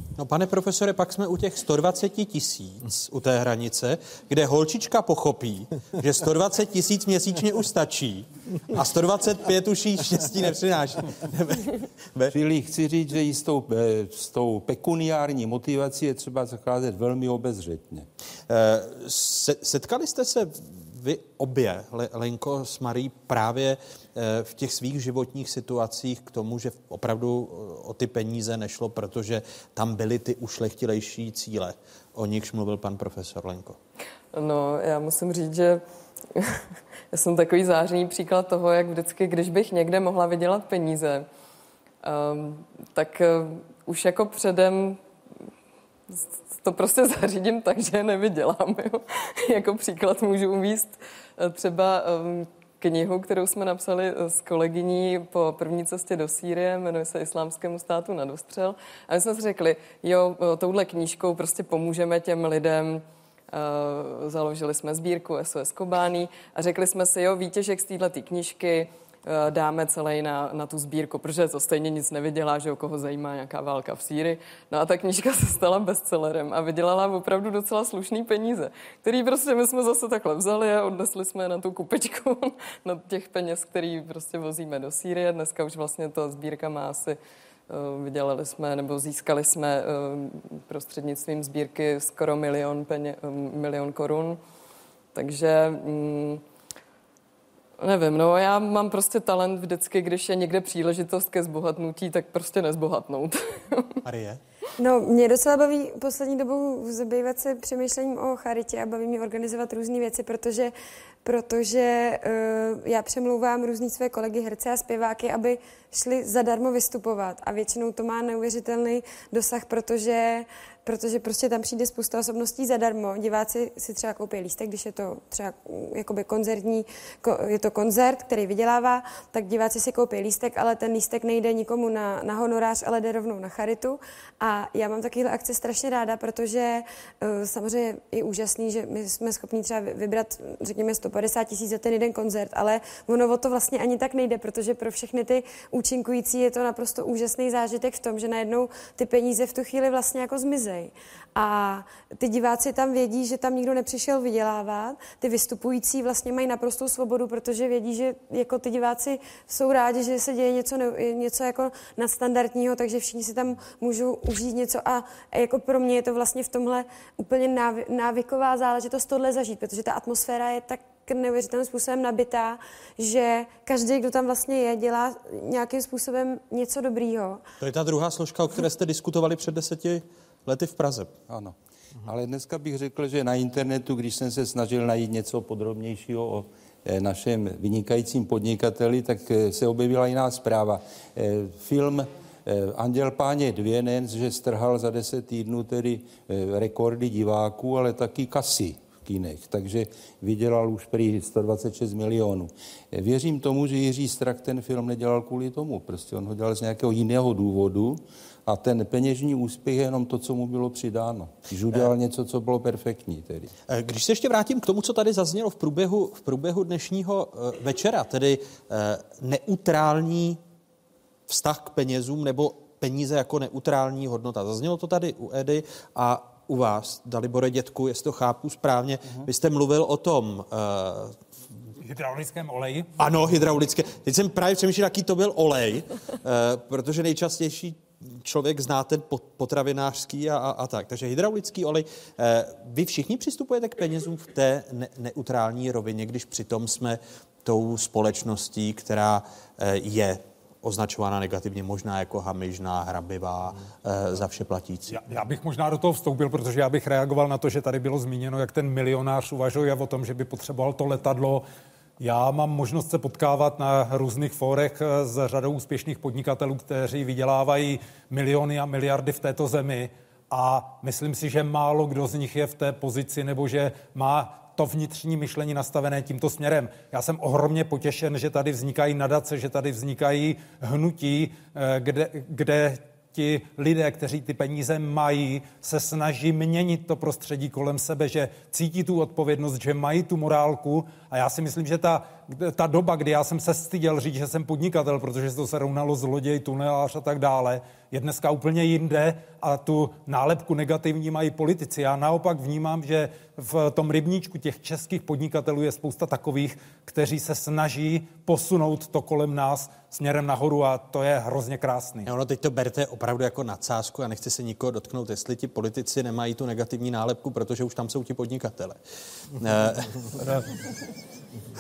No pane profesore, pak jsme u těch 120 tisíc u té hranice, kde holčička pochopí, že 120 tisíc měsíčně už stačí a 125 už jí štěstí nepřináší. Čili chci říct, že i s tou, eh, s tou pekuniární motivací je třeba zacházet velmi obezřetně. Eh, setkali jste se vy obě, Lenko s Marí, právě eh, v těch svých životních situacích k tomu, že opravdu eh, o ty peníze nešlo, protože tam byly ty ušlechtilejší cíle, o nichž mluvil pan profesor Lenko. No, já musím říct, že já jsem takový zářený příklad toho, jak vždycky, když bych někde mohla vydělat peníze, um, tak uh, už jako předem to prostě zařídím tak, že je nevydělám. Jo? jako příklad můžu uvíst eh, třeba um, knihu, kterou jsme napsali eh, s kolegyní po první cestě do Sýrie, jmenuje se Islámskému státu na dostřel. A my jsme si řekli, jo, eh, touhle knížkou prostě pomůžeme těm lidem, založili jsme sbírku SOS Kobání a řekli jsme si, jo, výtěžek z této knížky dáme celý na, na tu sbírku, protože to stejně nic nevydělá, že o koho zajímá nějaká válka v Sýrii. No a ta knížka se stala bestsellerem a vydělala opravdu docela slušný peníze, který prostě my jsme zase takhle vzali a odnesli jsme na tu kupečku na těch peněz, který prostě vozíme do Sýrie. Dneska už vlastně ta sbírka má asi eh, Vydělali jsme nebo získali jsme eh, prostřednictvím sbírky skoro milion, peně, milion korun. Takže mm, Nevím, no já mám prostě talent vždycky, když je někde příležitost ke zbohatnutí, tak prostě nezbohatnout. Marie? No, mě docela baví poslední dobou zabývat se přemýšlením o charitě a baví mě organizovat různé věci, protože, protože uh, já přemlouvám různý své kolegy, herce a zpěváky, aby šli zadarmo vystupovat a většinou to má neuvěřitelný dosah, protože protože prostě tam přijde spousta osobností zadarmo. Diváci si třeba koupí lístek, když je to třeba jakoby koncertní, je to koncert, který vydělává, tak diváci si koupí lístek, ale ten lístek nejde nikomu na, na honorář, ale jde rovnou na charitu. A já mám takovéhle akce strašně ráda, protože uh, samozřejmě je úžasný, že my jsme schopni třeba vybrat, řekněme, 150 tisíc za ten jeden koncert, ale ono o to vlastně ani tak nejde, protože pro všechny ty účinkující je to naprosto úžasný zážitek v tom, že najednou ty peníze v tu chvíli vlastně jako zmizejí A ty diváci tam vědí, že tam nikdo nepřišel vydělávat. Ty vystupující vlastně mají naprostou svobodu, protože vědí, že jako ty diváci jsou rádi, že se děje něco, něco jako nadstandardního, takže všichni si tam můžou užít něco a jako pro mě je to vlastně v tomhle úplně návyková záležitost tohle zažít, protože ta atmosféra je tak neuvěřitelným způsobem nabitá, že každý, kdo tam vlastně je, dělá nějakým způsobem něco dobrýho. To je ta druhá složka, o které jste diskutovali před deseti lety v Praze. Ano. Ale dneska bych řekl, že na internetu, když jsem se snažil najít něco podrobnějšího o eh, našem vynikajícím podnikateli, tak eh, se objevila jiná zpráva. Eh, film Anděl páně dvě nejen, že strhal za deset týdnů tedy rekordy diváků, ale taky kasy v kinech, takže vydělal už prý 126 milionů. Věřím tomu, že Jiří Strak ten film nedělal kvůli tomu, prostě on ho dělal z nějakého jiného důvodu a ten peněžní úspěch je jenom to, co mu bylo přidáno. Když udělal něco, co bylo perfektní tedy. Eh, když se ještě vrátím k tomu, co tady zaznělo v průběhu, v průběhu dnešního eh, večera, tedy eh, neutrální vztah k penězům nebo peníze jako neutrální hodnota. Zaznělo to tady u Edy a u vás, Dalibore Dětku, jestli to chápu správně. Uh-huh. Vy jste mluvil o tom uh, hydraulickém oleji? Ano, hydraulické. Teď jsem právě přemýšlel, jaký to byl olej, uh, protože nejčastější člověk zná ten potravinářský a, a, a tak. Takže hydraulický olej. Eh, vy všichni přistupujete k penězům v té ne, neutrální rovině, když přitom jsme tou společností, která eh, je označována negativně, možná jako hamižná, hrabivá, e, za vše platící. Já, já bych možná do toho vstoupil, protože já bych reagoval na to, že tady bylo zmíněno, jak ten milionář uvažuje o tom, že by potřeboval to letadlo já mám možnost se potkávat na různých fórech eh, s řadou úspěšných podnikatelů, kteří vydělávají miliony a miliardy v této zemi a myslím si, že málo kdo z nich je v té pozici nebo že má to vnitřní myšlení nastavené tímto směrem. Já jsem ohromně potěšen, že tady vznikají nadace, že tady vznikají hnutí, eh, kde, kde ti lidé, kteří ty peníze mají, se snaží měnit to prostředí kolem sebe, že cítí tu odpovědnost, že mají tu morálku. A já si myslím, že ta, ta doba, kdy já jsem se styděl říct, že jsem podnikatel, protože to se rovnalo zloděj, tunelář a tak dále, je dneska úplně jinde a tu nálepku negativní mají politici. Já naopak vnímám, že v tom rybníčku těch českých podnikatelů je spousta takových, kteří se snaží posunout to kolem nás směrem nahoru a to je hrozně krásný. No, teď to berte opravdu jako nadsázku a nechci se nikoho dotknout, jestli ti politici nemají tu negativní nálepku, protože už tam jsou ti podnikatele.